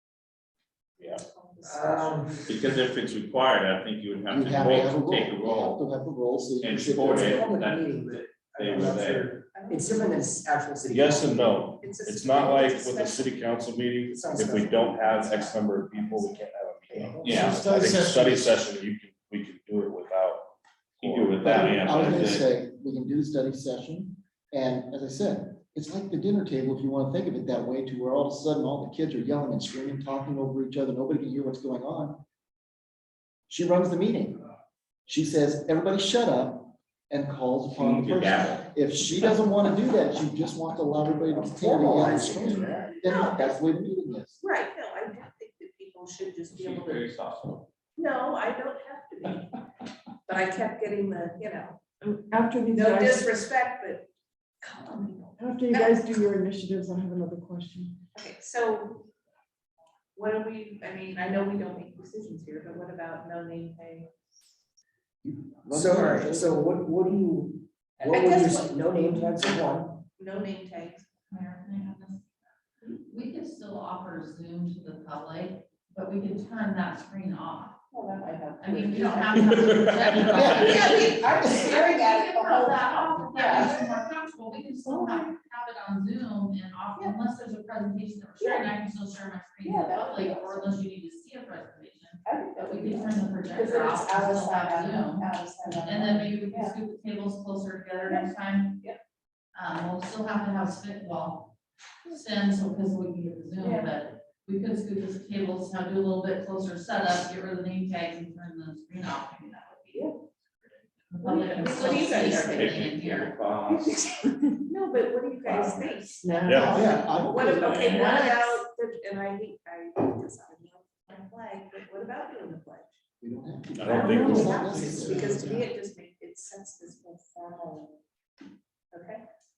Um, because if it's required, I think you would have You to have to have a vote, role, you take have a to role. have a role, so. you and sit support there. it's a it. public that meeting, but they I'm were not there. sure. It's different than s- actual city. Yes and council. no, a- it's not like with a special- city council meeting, It's not if we special. don't have X number of people, we can't have a meeting. Yeah, I Study think session. study session, you can, we can do it without. you do it with that, yeah. I was but gonna the- say, we can do the study session, and as I said, it's like the dinner table, if you wanna think of it that way, to where all of a sudden, all the kids are yelling and screaming, talking over each other, nobody can hear what's going on. She runs the meeting. She says, everybody shut up, and calls upon the You person. got it. If she doesn't wanna do that, you just want to allow everybody to tear the yell and Formalizing scream, it. then that's the way the meeting is. Right, no, I don't think that people should just be She's able to very soft. No, I don't have to be. But I kept getting the, you know, After these no guys, disrespect, but come on. you know. after you guys do your initiatives, I have another question. Okay, so what do we, I mean, I know we don't make decisions here, but what about no name tag? So, all right, so what, what do you, I what would you, guess s- no name tags are one, No name tags. Mayor, can I have this? We could still offer Zoom to the public, but we could turn that screen off. Well, that might help. I mean, we don't have. to have it projected on. Yeah, We Yeah, we- I'm could staring at it the turn whole that time. off if that makes you more comfortable. We can still have, have it on Zoom and off, unless there's a presentation that we're sharing, I can still share my screen Yeah, with the that would be public, or awesome. unless you need to see a presentation. I think that But we would be. could turn the Because projector then it's off out and of still sight, out have of- Zoom. out of sight, out of And then maybe we can Yeah. scoop the tables closer together next time. Yeah. Um, we'll still have to have spit wall since, because we can get the Zoom, Yeah. but we could scoop the tables, now do a little bit closer setup, get rid of the name tags and turn the screen off, maybe that would be. The public can What do still you see guys think? everything in here. Boss. No, but what do you guys think? Now. Yeah. Yeah, I'm What, okay with ab- that. okay, what Yes. about, the- and I hate, I hate this, I know, my flag, but what about doing the pledge? We don't have to. I don't think It's we- not It's necessary. Because to me, it just makes, it sets this whole formal. Okay,